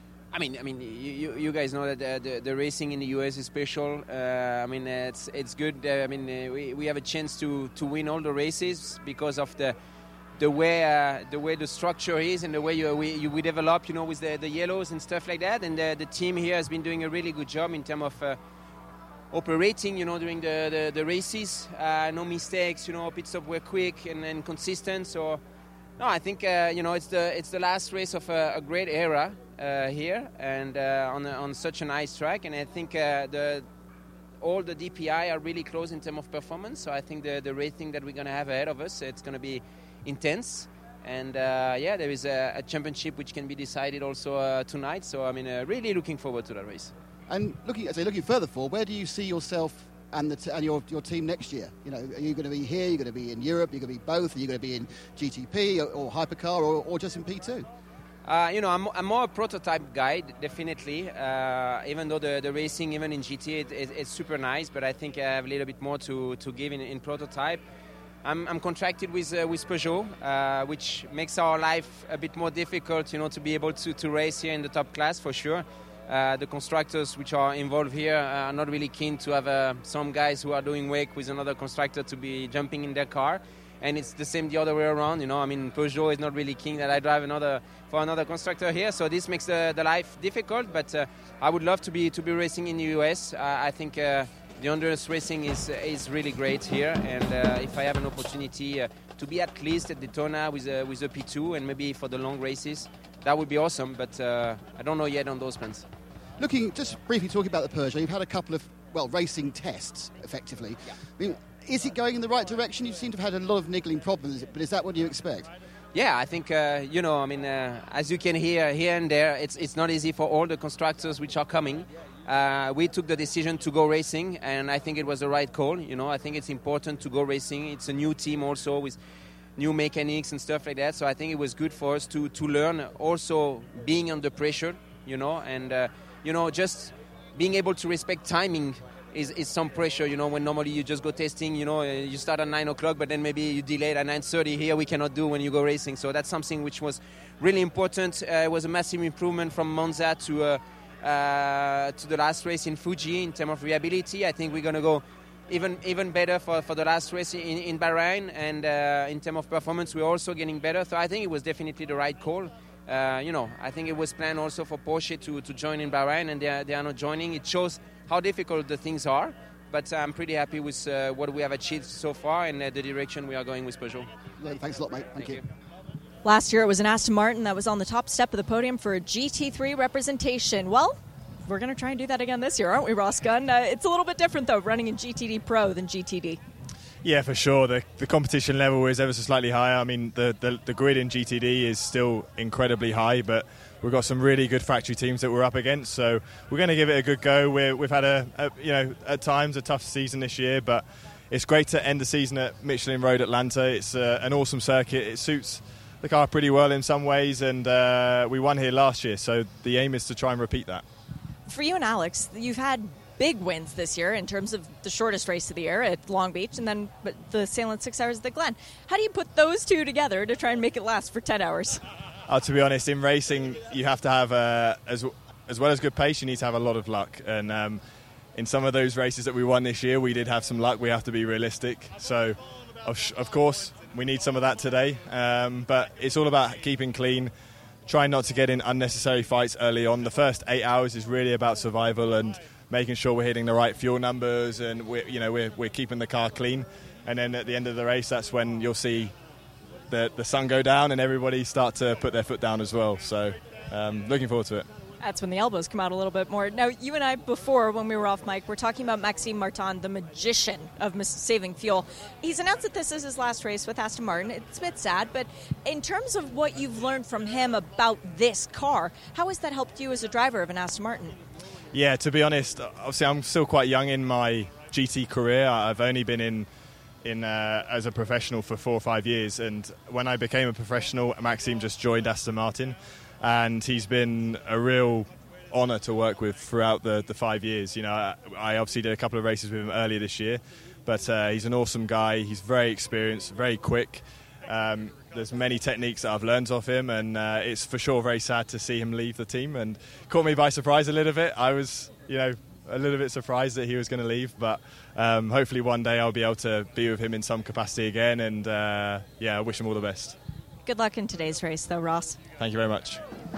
I mean, I mean, you, you guys know that uh, the, the racing in the US is special. Uh, I mean, it's it's good. Uh, I mean, uh, we, we have a chance to, to win all the races because of the the way uh, the way the structure is and the way you we, you, we develop, you know, with the, the yellows and stuff like that. And the, the team here has been doing a really good job in terms of. Uh, operating, you know, during the, the, the races, uh, no mistakes, you know, pit stop were quick and, and consistent. So, no, I think uh, you know it's the it's the last race of a, a great era uh, here and uh, on a, on such a nice track. And I think the all the DPI are really close in terms of performance. So I think the the racing that we're gonna have ahead of us, it's gonna be intense. And uh, yeah, there is a, a, championship which can be decided also uh, tonight. So I mean, uh, really looking forward to that race. And looking, say, looking further forward, where do you see yourself and, the t- and your, your team next year? You know, are you going to be here? Are you going to be in Europe? You're you going to be both? Are you going to be in GTP or, or Hypercar or, or just in P2? Uh, you know, I'm, I'm, more a prototype guy, definitely. Uh, even though the, the racing, even in GT, it, it, it's super nice, but I think I have a little bit more to, to give in, in prototype. I'm, I'm, contracted with uh, with Peugeot, uh, which makes our life a bit more difficult, you know, to be able to, to race here in the top class for sure. Uh, the constructors which are involved here are not really keen to have uh, some guys who are doing WEC with another constructor to be jumping in their car. And it's the same the other way around, you know. I mean, Peugeot is not really keen that I drive another for another constructor here, so this makes the, the life difficult. But uh, I would love to be to be racing in the US. I think uh, the endurance racing is is really great here, and uh, if I have an opportunity uh, to be at least at Daytona with a, with a P2 and maybe for the long races, that would be awesome. But uh, I don't know yet on those plans. Looking just briefly talking about the Peugeot, you've had a couple of well racing tests effectively. Yeah. I mean, is it going in the right direction? You seem to have had a lot of niggling problems, but is that what you expect? Yeah, I think uh, you know. I mean, uh, as you can hear here and there, it's it's not easy for all the constructors which are coming. Uh, we took the decision to go racing, and I think it was the right call. You know, I think it's important to go racing. It's a new team also with new mechanics and stuff like that. So I think it was good for us to to learn also being under pressure, you know, and uh, you know just being able to respect timing is, is some pressure, you know, when normally you just go testing, you know, uh, you start at 9 o'clock, but then maybe you delay at 9.30. Here we cannot do when you go racing. So that's something which was really important. Uh, it was a massive improvement from Monza to, uh, uh, to the last race in Fuji in terms of reliability. I think we're going to go even even better for, for the last race in, in Bahrain. And uh, in terms of performance, we're also getting better. So I think it was definitely the right call. Uh, you know, I think it was planned also for Porsche to, to join in Bahrain, and they are, they are not joining. It shows how difficult the things are. But I'm pretty happy with uh, what we have achieved so far and uh, the direction we are going with Peugeot. Thanks a lot, mate. Thank, Thank you. you. Last year it was an Aston Martin that was on the top step of the podium for a GT3 representation. Well, we're going to try and do that again this year, aren't we, Ross Gunn? Uh, it's a little bit different, though, running in GTD Pro than GTD. Yeah, for sure. The, the competition level is ever so slightly higher. I mean, the, the, the grid in GTD is still incredibly high, but we've got some really good factory teams that we're up against. So we're going to give it a good go. we have had a, a, you know at times a tough season this year, but it's great to end the season at Michelin Road Atlanta. It's uh, an awesome circuit. It suits the car pretty well in some ways, and uh, we won here last year. So the aim is to try and repeat that. For you and Alex, you've had big wins this year in terms of the shortest race of the year at Long Beach and then the Sahlen's Six Hours at the Glen. How do you put those two together to try and make it last for 10 hours? Uh, to be honest, in racing, you have to have, uh, as, as well as good pace, you need to have a lot of luck. And um, in some of those races that we won this year, we did have some luck. We have to be realistic. So, of, of course, we need some of that today. Um, but it's all about keeping clean trying not to get in unnecessary fights early on. The first eight hours is really about survival and making sure we're hitting the right fuel numbers and we're, you know we're, we're keeping the car clean. And then at the end of the race, that's when you'll see the the sun go down and everybody start to put their foot down as well. So um, looking forward to it. That's when the elbows come out a little bit more. Now, you and I, before when we were off mic, we're talking about Maxime Martin, the magician of saving fuel. He's announced that this is his last race with Aston Martin. It's a bit sad, but in terms of what you've learned from him about this car, how has that helped you as a driver of an Aston Martin? Yeah, to be honest, obviously I'm still quite young in my GT career. I've only been in in uh, as a professional for four or five years, and when I became a professional, Maxime just joined Aston Martin, and he's been a real honour to work with throughout the, the five years. You know, I, obviously did a couple of races with him earlier this year, but uh, he's an awesome guy. He's very experienced, very quick. Um, there's many techniques that I've learned off him, and uh, it's for sure very sad to see him leave the team. And caught me by surprise a little bit. I was, you know, a little bit surprised that he was going to leave, but um, hopefully one day I'll be able to be with him in some capacity again. And uh, yeah, I wish him all the best. Good luck in today's race, though, Ross. Thank you very much.